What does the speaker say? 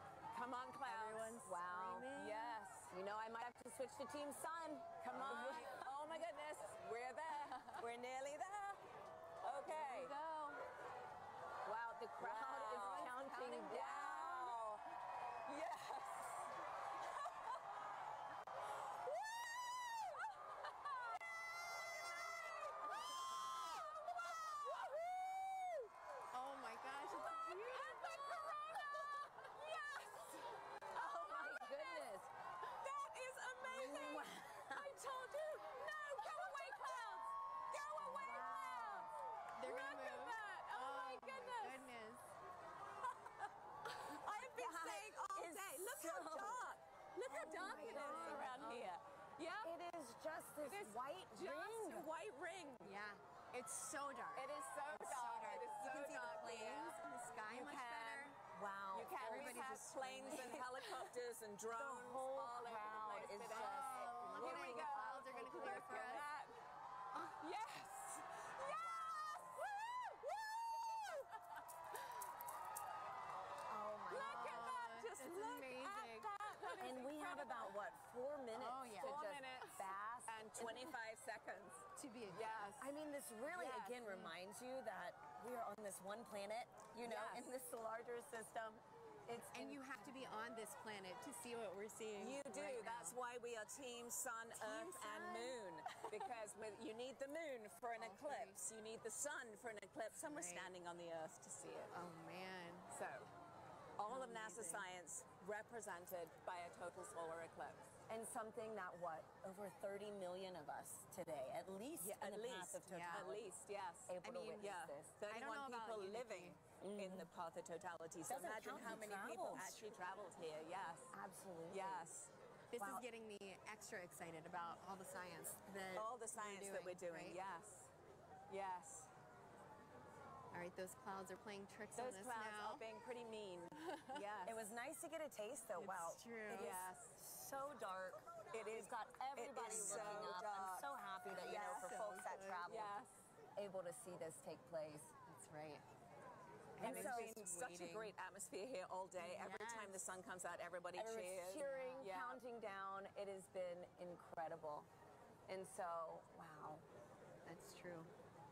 come on, clouds. Everyone's Wow. screaming. Yes. You know, I might have to switch to Team Sun. Come oh, on. oh my goodness. We're there. We're nearly there. Okay. There you go. Wow, the crowd Wow. is counting, down. Wow. Yes. Oh my gosh, it's beautiful. Yes. Oh my goodness. That is amazing. I told you. No, go away, clouds. Go away, clouds. They're Look gonna at move. that. Oh, my goodness. Goodness. I've been That saying all is day. Look so- how dark. Look how dark it is God. around here. Yeah. It is just this This white just ring. white ring. Yeah, it's so dark. It is so It's dark. so dark. It is you so can see dark the planes here. in the sky You much can. better. Wow. You can. We have just planes and helicopters and drones whole all crowd the is today. just Oh, look Here at we the clouds are gonna clear for us. that. Oh. Yes. Yes. Woo! Woo! Oh my Look at that. Oh, Just it's look amazing. at that. That And we have about what four minutes 25 seconds. To be a Yes. I mean, this really Yes. again reminds you that we are on this one planet, you know, Yes. in this larger system. It's And you have to be on this planet to see what we're seeing. You do. right. That's why we are Team Sun, Earth, Sun. and Moon. Because with, you need the moon for an All eclipse. You need the sun for an eclipse. And we're standing on the Earth to see it. Oh man. So, NASA Amazing. science represented by a total solar eclipse. and something that what over 30 million of us today, at least Yeah, in at the least. path of yeah. At least, yes. able I to witness Yeah, this. I don't 31 know about people you, living in mm-hmm. the path of totality. So Doesn't imagine how the many people actually traveled here. Yes. Absolutely. Yes. This Wow. is getting me extra excited about all the science that All the science that we're doing. right? Yes. Yes. All right, those clouds are playing tricks Those on us now. Those clouds are being pretty mean. yes. It was nice to get a taste, though. Wow. It's wow, true. It is Yes. so dark. It is- We've got everybody is looking so up. dark. I'm so happy that you Yes. know for So folks that travel, Yes. able to see this take place. That's right. And so- it's been such a great atmosphere here all day. Every Yes. time the sun comes out, everybody Everyone's cheers. cheering, Yeah. counting down. It has been incredible. And so, wow. That's true.